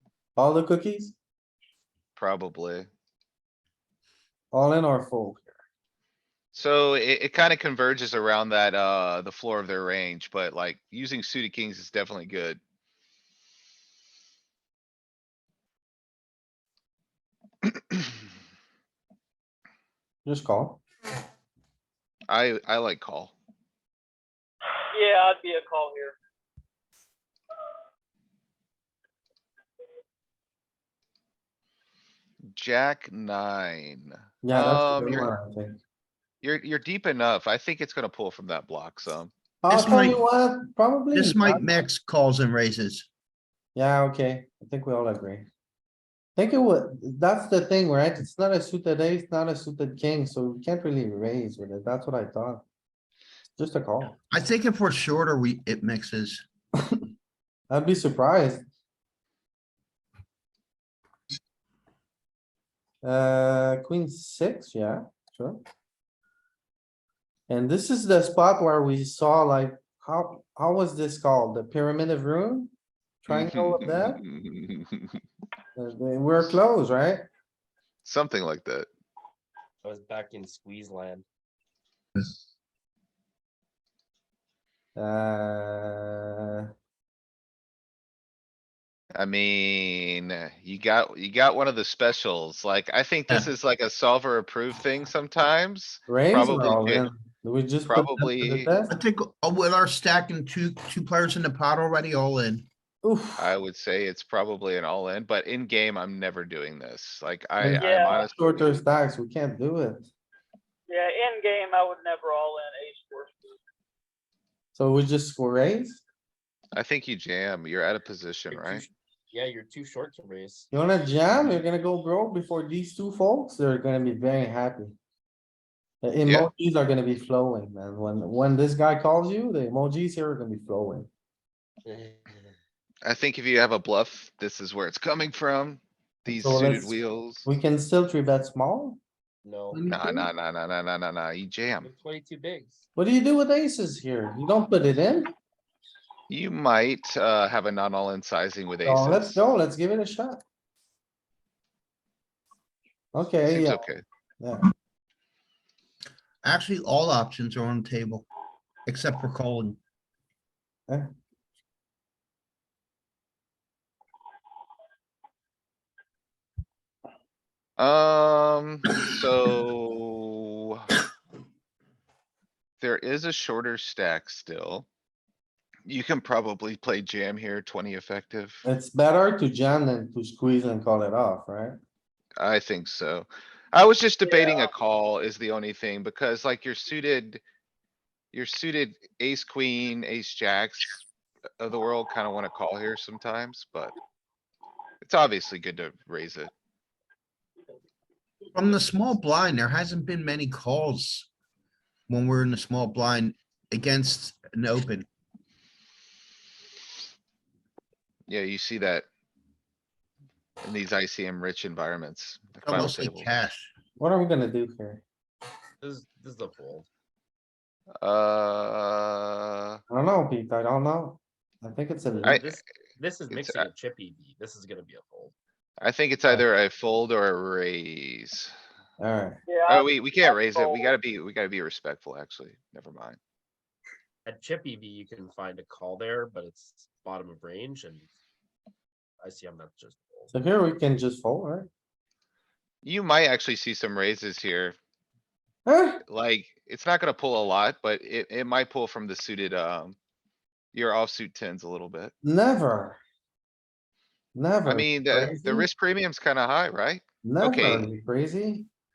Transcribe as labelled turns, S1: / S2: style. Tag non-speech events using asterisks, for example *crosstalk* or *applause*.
S1: All the cookies,
S2: probably.
S1: all in or fold?
S2: So it, it kinda converges around that, uh, the floor of their range, but like using suited kings is definitely good.
S1: Just call.
S2: I, I like call.
S3: Yeah, I'd be a call here.
S2: Jack nine.
S1: Yeah, that's
S2: Um,
S1: a good
S2: you're-
S1: one, I think.
S2: You're, you're deep enough. I think it's gonna pull from that block some.
S1: I'll
S4: This
S1: tell you
S4: might-
S1: what, probably.
S4: This might
S1: not.
S4: max calls and raises.
S1: Yeah, okay, I think we all agree. Think it would, that's the thing, right? It's not a suited ace, not a suited king, so we can't really raise with it, that's what I thought. Just a call.
S4: I think if we're shorter, we, it mixes.
S1: I'd be surprised. Uh, queen six, yeah, sure. And this is the spot where we saw like, how, how was this called? The pyramid of room? Triangle of that?
S2: Mm-hmm.
S1: Uh, they- We're close, right?
S2: *laughs* Something like that.
S5: I was back in squeeze land.
S1: Uh,
S2: I mean, you got, you got one of the specials. Like, I think this is like a solver approved thing sometimes.
S1: raise or
S2: Probably
S1: all
S2: good.
S1: in? Do Oh, we just put that to the
S2: Probably-
S1: test?
S4: I think uh, with our stacking two, two players in the pot already all in.
S1: Oof,
S2: I would say it's probably an all in, but in game, I'm never doing this. Like,
S1: Mm.
S2: I, I'm
S3: Yeah.
S2: honestly,
S1: shorter stacks, we can't do it.
S3: Yeah, in game, I would never all in ace four. suited.
S1: So we just raise?
S2: I think you jam. You're out of position,
S5: You're too
S2: right?
S5: sh- Yeah, you're too short to raise.
S1: You wanna jam? You're gonna go broke before these two folks, they're gonna be very happy. The
S2: Yeah.
S1: emojis are gonna be flowing, man. When, when this guy calls you, the emojis here are gonna be flowing.
S2: I think if you have a bluff, this is where it's coming from. These
S1: So
S2: suited
S1: let's-
S2: wheels.
S1: We can still three bet small?
S5: *laughs* No,
S2: Nah, nah, nah, nah, nah, nah, nah, nah. You jam.
S5: you're twenty-two bigs.
S1: What do you do with aces here? You don't put it in?
S2: You might, uh, have a non all in sizing with
S1: Oh, let's
S2: aces.
S1: go, let's give it a shot. Okay,
S2: Seems
S1: yeah,
S2: okay.
S1: yeah.
S4: Actually, all options are on the table, except for calling.
S2: Um, so. There is a shorter stack still. You can probably play jam here, twenty effective.
S1: It's better to jam than to squeeze and call it off, right?
S2: I think so. I was just debating a call is the only thing, because like your suited. Your suited ace, queen, ace, jacks of the world kinda wanna call here sometimes, but. It's obviously good to raise it.
S4: From the small blind, there hasn't been many calls when we're in the small blind against an open.
S2: Yeah, you see that. In these ICM rich environments. the final
S4: Almost like
S2: table.
S4: cash.
S1: What are we gonna do here?
S5: This, this is a fold.
S2: Uh,
S1: I don't know, Pete, I don't know. I think it's a,
S2: I-
S5: This, this is
S2: it's uh,
S5: mixing a chip EV. This is gonna be a fold.
S2: I think it's
S1: Yeah.
S2: either a fold or a raise.
S1: alright,
S3: Uh, Yeah,
S2: Oh, we, we can't raise it. We
S3: fold.
S2: gotta be, we gotta be respectful, actually. Never mind.
S5: At chip EV, you can find a call there, but it's bottom of range and I see I'm not just. fold.
S1: so here we can just fold, right?
S2: You might actually see some raises here.
S1: Huh?
S2: Like, it's not gonna pull a lot, but it, it might pull from the suited, um. Your offsuit tens a little bit.
S1: Never. Never.
S2: I mean, the,
S1: crazy.
S2: the risk premium's kinda high, right?
S1: Never,
S2: okay.
S1: you crazy?